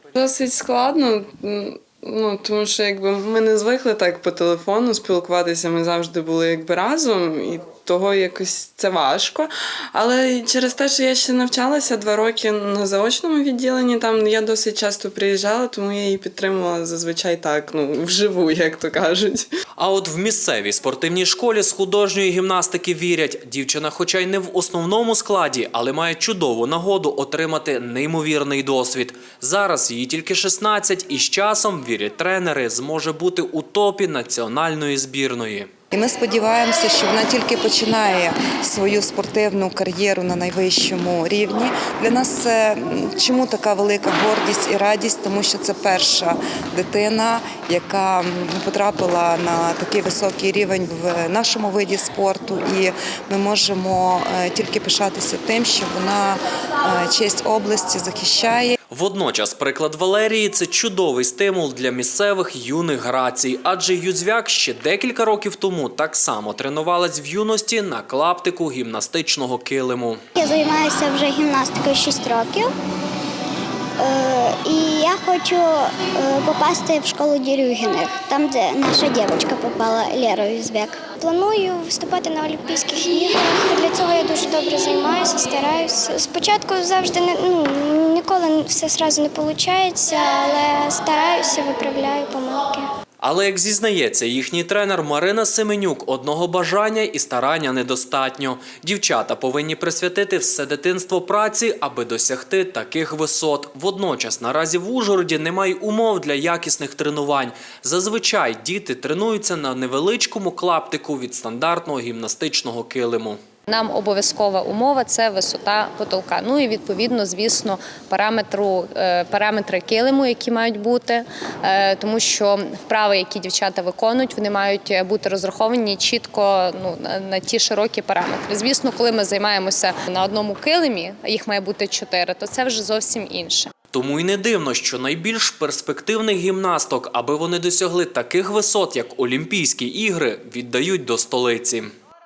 Досить складно, ну тому що якби ми не звикли так по телефону спілкуватися. Ми завжди були якби разом, і того якось це важко. Але через те, що я ще навчалася два роки на заочному відділенні, там я досить часто приїжджала, тому я її підтримувала зазвичай так, ну вживу, як то кажуть. А от в місцевій спортивній школі з художньої гімнастики вірять, дівчина, хоча й не в основному складі, але має чудову нагоду отримати неймовірний досвід. Зараз їй тільки 16, і з часом вірять тренери, зможе бути у топі національної збірної. І ми сподіваємося, що вона тільки починає свою спортивну кар'єру на найвищому рівні. Для нас це чому така велика гордість і радість, тому що це перша дитина, яка потрапила на такий високий рівень в нашому виді спорту, і ми можемо е, тільки пишатися тим, що вона е, честь області захищає. Водночас, приклад Валерії це чудовий стимул для місцевих юних грацій, адже Юзвяк ще декілька років тому так само тренувалась в юності на клаптику гімнастичного килиму. Я займаюся вже гімнастикою 6 років. Е, І я хочу е, попасти в школу Дірюгіних, там, де наша дівчинка попала Лера Юзбек. Планую виступати на Олімпійських іграх. Для цього я дуже добре займаюся, стараюся. Спочатку завжди не ну, ніколи все одразу не виходить, але стараюся, виправляю помилки. Але як зізнається їхній тренер Марина Семенюк, одного бажання і старання недостатньо. Дівчата повинні присвятити все дитинство праці, аби досягти таких висот. Водночас наразі в Ужгороді немає умов для якісних тренувань. Зазвичай діти тренуються на невеличкому клаптику від стандартного гімнастичного килиму. Нам обов'язкова умова це висота потолка. Ну і відповідно, звісно, параметру е, параметри килиму, які мають бути, е, тому що вправи, які дівчата виконують, вони мають бути розраховані чітко ну на, ті широкі параметри. Звісно, коли ми займаємося на одному килимі, їх має бути чотири, то це вже зовсім інше. Тому й не дивно, що найбільш перспективних гімнасток, аби вони досягли таких висот, як Олімпійські ігри, віддають до столиці.